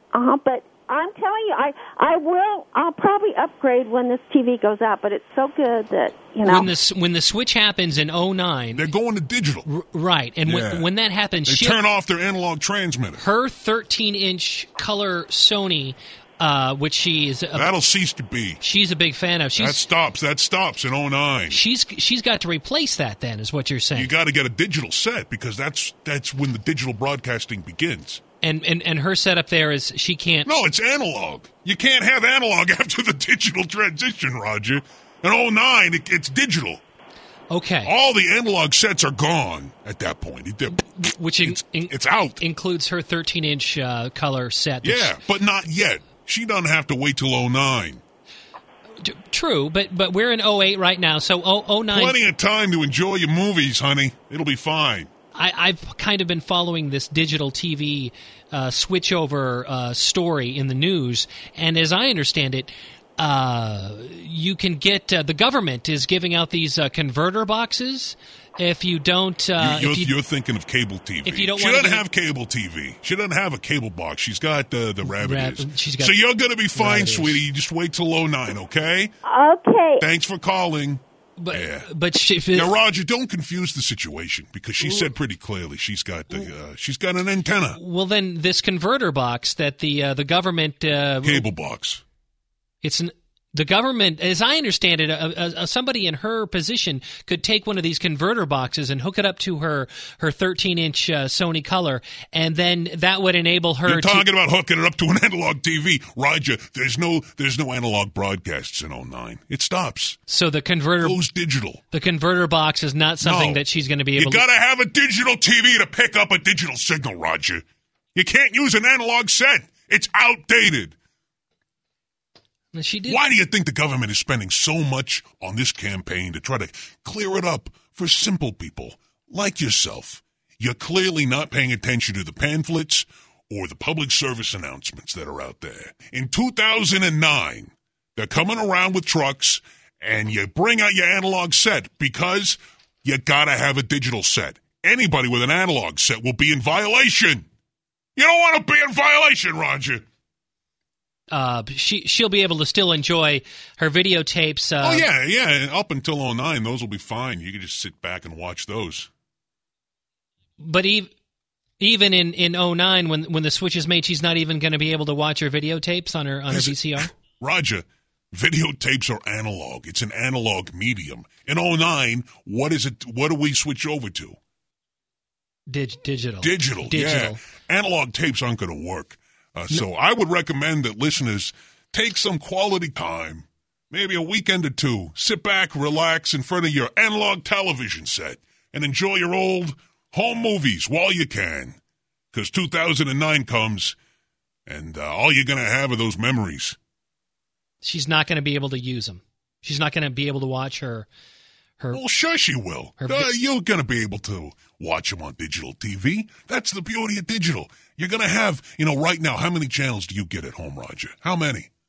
Uh, but I'm telling you, I I will. I'll probably upgrade when this TV goes out. But it's so good that you know. When the, s- when the switch happens in 09, They're going to digital. r- right, and Yeah. when, when that happens, They she turn off their analog transmitter. her 13 inch color Sony, uh, which she is a, That'll cease to be. she's a big fan of. She's That stops. That stops in 09. she's she's got to replace that. Then is what you're saying. You got to get a digital set because that's that's when the digital broadcasting begins. and and and her setup there is she can't. No, it's analog. You can't have analog after the digital transition, Roger. In 09, it, it's digital. Okay, All the analog sets are gone at that point. It- it- which in, it's, in- it's out. includes her 13 inch uh, color set. that Yeah, but not yet. She doesn't have to wait till 09. she- t- true, but but we're in 08 right now, so oh, 09. Plenty of time to enjoy your movies, honey. It'll be fine. I, I've kind of been following this digital TV uh, switchover uh, story in the news, and as I understand it, uh, you can get uh, the government is giving out these uh, converter boxes if you don't. Uh, you, if you're, you- are thinking of cable TV. if you don't she wanna doesn't get- have cable TV. She doesn't have a cable box. She's got uh, the rabbit Rab- ears. she's got- so you're going to be fine, Rabbit ears. sweetie. You just wait till 09, okay? okay. Thanks for calling. but yeah. but sh- if Now, Roger, don't confuse the situation because she said pretty clearly she's got the uh, she's got an antenna well, then this converter box that the uh, the government uh, cable box. It's an, the government, as I understand it, a, a, a, somebody in her position could take one of these converter boxes and hook it up to her her 13 inch uh, Sony Color, and then that would enable her You're to. talking about hooking it up to an analog TV, Roger. There's no there's no analog broadcasts in 09. It stops. So the converter Goes digital. the converter box is not something No. that she's going to be You able. to... gotta have a digital TV to pick up a digital signal, Roger. You can't use an analog set. It's outdated. And She did. Why do you think the government is spending so much on this campaign to try to clear it up for simple people like yourself? You're clearly not paying attention to the pamphlets or the public service announcements that are out there. In 2009, they're coming around with trucks and you bring out your analog set because you gotta have a digital set. Anybody with an analog set will be in violation. You don't want to be in violation, Roger. Uh, she she'll be able to still enjoy her videotapes. Uh, oh yeah, yeah. Up until 09, those will be fine. You can just sit back and watch those. But ev- even in in 09, when when the switch is made, she's not even going to be able to watch her videotapes on her on her Is it- VCR. Roger, videotapes are analog. It's an analog medium. In 09, what is it? What do we switch over to? Dig- digital. Digital. Digital. Yeah. Analog tapes aren't going to work. Uh, So I would recommend that listeners take some quality time, maybe a weekend or two, sit back, relax in front of your analog television set, and enjoy your old home movies while you can. Because 2009 comes, and uh, all you're going to have are those memories. she's not going to be able to use them. She's not going to be able to watch her. Her Well, sure she will. Her Uh, you're going to be able to watch them on digital TV. That's the beauty of digital. You're going to have, you know, right now, how many channels do you get at home, Roger? How many?